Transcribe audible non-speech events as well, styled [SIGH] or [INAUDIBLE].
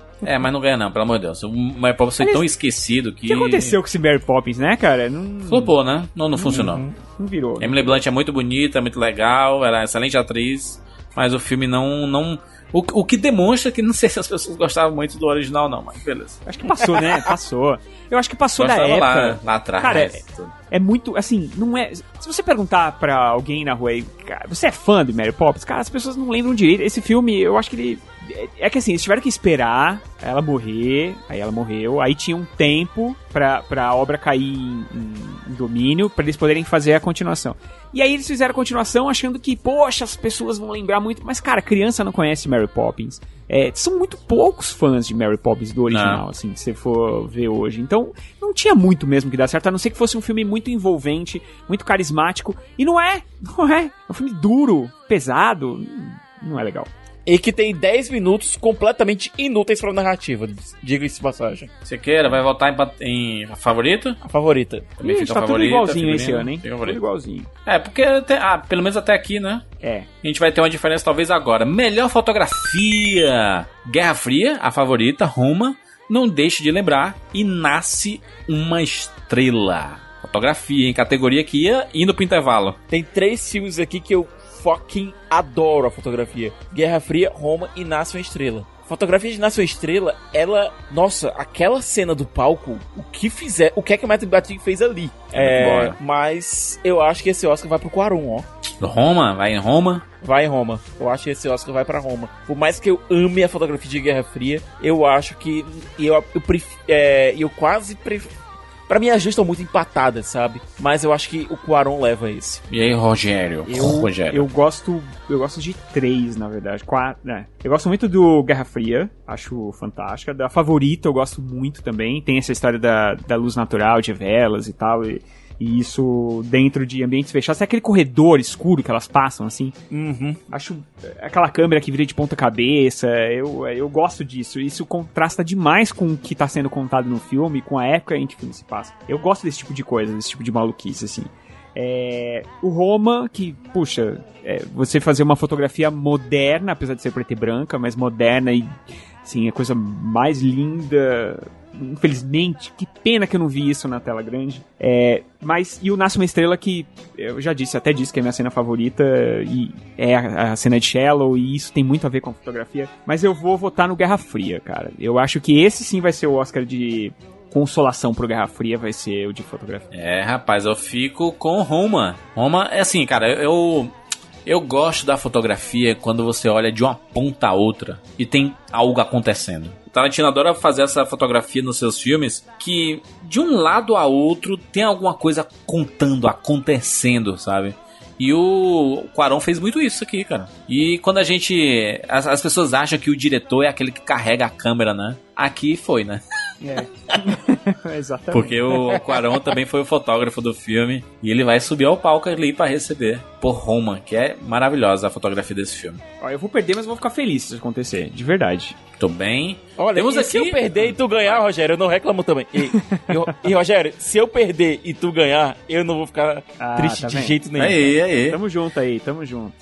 É, mas não ganha, não, pelo amor de Deus. O Mary Poppins foi Aliás, tão esquecido que. O que aconteceu com esse Mary Poppins, né, cara? Não, Flopou, né? Não, não funcionou. não virou. Emily Blunt é muito bonita, muito legal, ela é excelente atriz, mas o filme não. não o, o que demonstra que não sei se as pessoas gostavam muito do original, não, mas beleza. Acho que passou, né? Passou. Eu acho que passou da Gostava época. lá, lá atrás. Cara, é, é muito, assim, não é... Se você perguntar pra alguém na rua aí, cara, você é fã de Mary Poppins? Cara, as pessoas não lembram direito. Esse filme, eu acho que ele... é- É que assim, eles tiveram que esperar ela morrer, aí ela morreu, aí tinha um tempo pra, pra obra cair em, em- domínio, pra eles poderem fazer a continuação. E aí eles fizeram a continuação achando que, poxa, as pessoas vão lembrar muito. Mas, cara, criança não conhece Mary Poppins. É, são muito poucos fãs de Mary Poppins do original, Não. assim, se você for ver hoje. Então, não tinha muito mesmo que dar certo, a não ser que fosse um filme muito envolvente, muito carismático. E não é, não é. É um filme duro, pesado, não é legal. E que tem 10 minutos completamente inúteis pra narrativa, diga-se de passagem. Você queira, vai votar em, em favorito? A favorita. Também Ih, fica tá tudo favorita, igualzinho esse figurino, ano, hein? fica Tudo igualzinho. É, porque até, ah, pelo menos até aqui, né? É. A gente vai ter uma diferença talvez agora. Melhor fotografia. Guerra Fria, a favorita, Roma. Não deixe de lembrar. E nasce uma estrela. Fotografia, em categoria que ia indo pro intervalo. Tem três filmes aqui que eu fucking adoro a fotografia. Guerra Fria, Roma e Nasce uma Estrela. Fotografia de Nasce uma Estrela, ela... Nossa, aquela cena do palco, o que fizer... O que é que o Matthew Batic fez ali? É, bom. mas eu acho que esse Oscar vai pro Quarum, ó. Roma, vai em Roma. Vai em Roma. Eu acho que esse Oscar vai pra Roma. Por mais que eu ame a fotografia de Guerra Fria, eu acho que e eu eu, pref, é, eu quase prefiro. Pra mim as duas estão muito empatadas, sabe? Mas eu acho que o Cuarón leva esse. E aí, Rogério? Eu, Rogério. eu gosto. Eu gosto de três, na verdade. Quatro, né? Eu gosto muito do Guerra Fria, acho fantástica. Da favorita eu gosto muito também. Tem essa história da, da luz natural, de velas e tal. E, e isso dentro de ambientes fechados. É aquele corredor escuro que elas passam, assim. Uhum. Acho aquela câmera que vira de ponta cabeça, eu, eu gosto disso. Isso contrasta demais com o que tá sendo contado no filme, com a época em que o filme se passa. Eu gosto desse tipo de coisa, desse tipo de maluquice, assim. É, o Roma, que, puxa, é, você fazer uma fotografia moderna, apesar de ser preta e branca, mas moderna e, assim, a coisa mais linda. Infelizmente, que pena que eu não vi isso na tela grande. É, mas, e o Nasce uma Estrela, que eu já disse, até disse que é minha cena favorita, e é a, a cena de Shallow, e isso tem muito a ver com a fotografia. Mas eu vou votar no Guerra Fria, cara. Eu acho que esse sim vai ser o Oscar de consolação pro Guerra Fria, vai ser o de fotografia. É, rapaz, eu fico com Roma. Roma é assim, cara, eu. Eu gosto da fotografia quando você olha de uma ponta a outra e tem algo acontecendo. Tarantino adora fazer essa fotografia nos seus filmes que de um lado a outro tem alguma coisa contando, acontecendo, sabe? E o Quaron fez muito isso aqui, cara. E quando a gente. As, as pessoas acham que o diretor é aquele que carrega a câmera, né? Aqui foi, né? É. [LAUGHS] Exatamente. Porque o Quaron também foi o fotógrafo do filme. E ele vai subir ao palco ali pra receber por Roma, que é maravilhosa a fotografia desse filme. Ó, eu vou perder, mas eu vou ficar feliz se isso acontecer, de verdade. Tô bem. Olha, Temos e se aqui- eu perder e tu ganhar, Rogério, eu não reclamo também. E, e, e, Rogério, se eu perder e tu ganhar, eu não vou ficar Ah, triste tá de jeito nenhum. Aí, aí. Tamo junto aí, tamo junto.